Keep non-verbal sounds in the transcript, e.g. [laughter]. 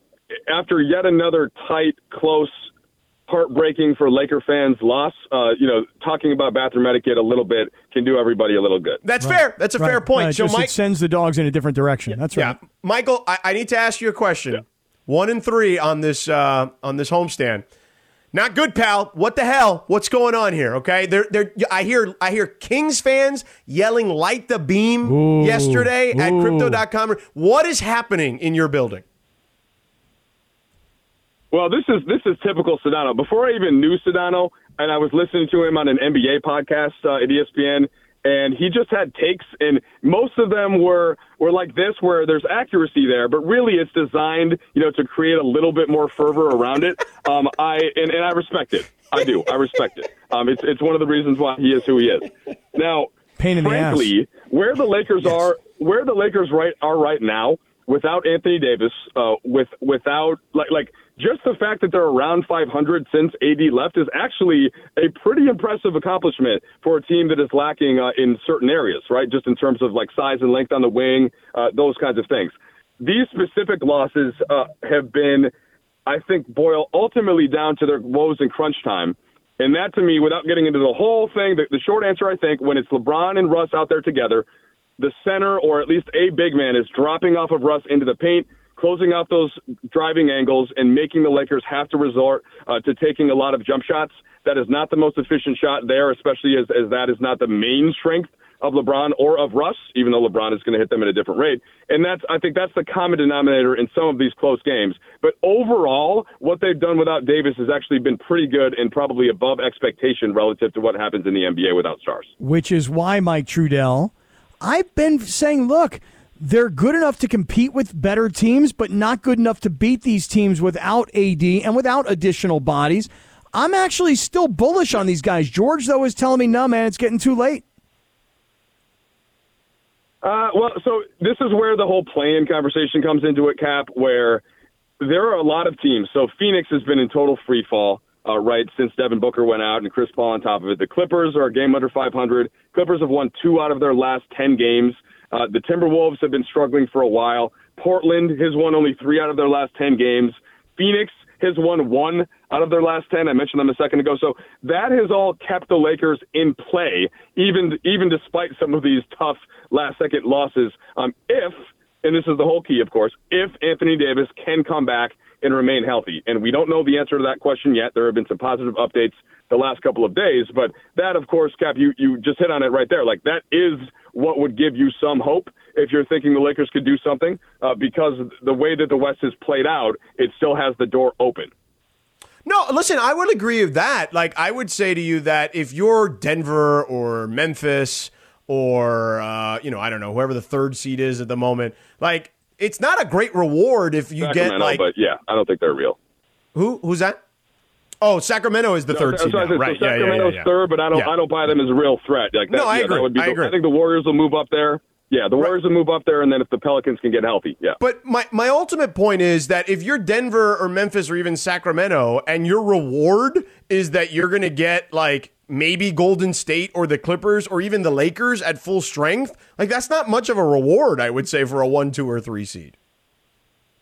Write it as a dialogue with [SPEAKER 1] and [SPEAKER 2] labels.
[SPEAKER 1] after yet another tight, close, heartbreaking for Laker fans loss, uh, you know, talking about bathroom etiquette a little bit can do everybody a little good.
[SPEAKER 2] That's fair. That's a fair
[SPEAKER 3] Right,
[SPEAKER 2] point.
[SPEAKER 3] right,
[SPEAKER 2] so
[SPEAKER 3] just
[SPEAKER 2] Mike,
[SPEAKER 3] it sends the dogs in a different direction. That's right.
[SPEAKER 2] Yeah, Michael, I, I need to ask you a question. One and three on this uh, on this homestand. Not good, pal. What the hell? What's going on here? Okay, there, there. I hear, I hear Kings fans yelling "Light the beam" yesterday at Crypto.com. What is happening in your building?
[SPEAKER 1] Well, this is this is typical Sedano. Before I even knew Sedano, and I was listening to him on an NBA podcast uh, at ESPN, and he just had takes, and most of them were were like this, where there's accuracy there, but really it's designed, you know, to create a little bit more fervor around it. [laughs] Um, I and, and I respect it. I do. I respect it. Um, it's it's one of the reasons why he is who he is. Now,
[SPEAKER 3] Pain in the ass.
[SPEAKER 1] frankly, where the Lakers are, where the Lakers right are right now, without Anthony Davis, uh, with without like like just the fact that they're around 500 since AD left is actually a pretty impressive accomplishment for a team that is lacking uh, in certain areas, right? Just in terms of like size and length on the wing, uh, those kinds of things. These specific losses uh, have been, I think, boil ultimately down to their woes in crunch time. And that to me, without getting into the whole thing, the, the short answer I think when it's LeBron and Russ out there together, the center or at least a big man is dropping off of Russ into the paint, closing out those driving angles, and making the Lakers have to resort uh, to taking a lot of jump shots. That is not the most efficient shot there, especially as, as that is not the main strength of LeBron or of Russ, even though LeBron is going to hit them at a different rate. And that's, I think that's the common denominator in some of these close games. But overall, what they've done without Davis has actually been pretty good and probably above expectation relative to what happens in the NBA without stars.
[SPEAKER 3] which is why Mike Trudell, I've been saying, look, they're good enough to compete with better teams, but not good enough to beat these teams without AD and without additional bodies. I'm actually still bullish on these guys. George, though, is telling me, no, man, it's getting too late.
[SPEAKER 1] Uh, well, so this is where the whole play-in conversation comes into it, Cap. Where there are a lot of teams. So Phoenix has been in total free fall, uh, right, since Devin Booker went out and Chris Paul on top of it. The Clippers are a game under 500. Clippers have won two out of their last 10 games. Uh, the Timberwolves have been struggling for a while. Portland has won only three out of their last 10 games. Phoenix has won one out of their last 10. I mentioned them a second ago. So that has all kept the Lakers in play, even, even despite some of these tough last second losses. Um, if, and this is the whole key, of course, if Anthony Davis can come back and remain healthy. And we don't know the answer to that question yet. There have been some positive updates the last couple of days, but that, of course, Cap, you, you just hit on it right there. Like that is what would give you some hope if you're thinking the Lakers could do something, uh, because the way that the West has played out, it still has the door open.
[SPEAKER 2] No, listen, I would agree with that. Like, I would say to you that if you're Denver or Memphis or, uh, you know, I don't know, whoever the third seed is at the moment, like, it's not a great reward if you
[SPEAKER 1] Sacramento,
[SPEAKER 2] get, like,
[SPEAKER 1] but yeah, I don't think they're real.
[SPEAKER 2] who? Who's that? Oh, Sacramento is the
[SPEAKER 1] No,
[SPEAKER 2] third
[SPEAKER 1] so-
[SPEAKER 2] seed.
[SPEAKER 1] so I
[SPEAKER 2] now,
[SPEAKER 1] said- so
[SPEAKER 2] right. Yeah, yeah, yeah,
[SPEAKER 1] Sacramento's
[SPEAKER 2] yeah.
[SPEAKER 1] third, but I don't,
[SPEAKER 2] Yeah.
[SPEAKER 1] I don't buy them as a real threat. Like that,
[SPEAKER 2] No, I
[SPEAKER 1] yeah,
[SPEAKER 2] agree.
[SPEAKER 1] That would be
[SPEAKER 2] I
[SPEAKER 1] the-
[SPEAKER 2] agree.
[SPEAKER 1] I think the Warriors will move up there. Yeah, the Warriors will move up there, and then if the Pelicans can get healthy, yeah.
[SPEAKER 2] But my, my ultimate point is that if you're Denver or Memphis or even Sacramento and your reward is that you're going to get like maybe Golden State or the Clippers or even the Lakers at full strength, like that's not much of a reward, I would say, for a one, two, or three seed.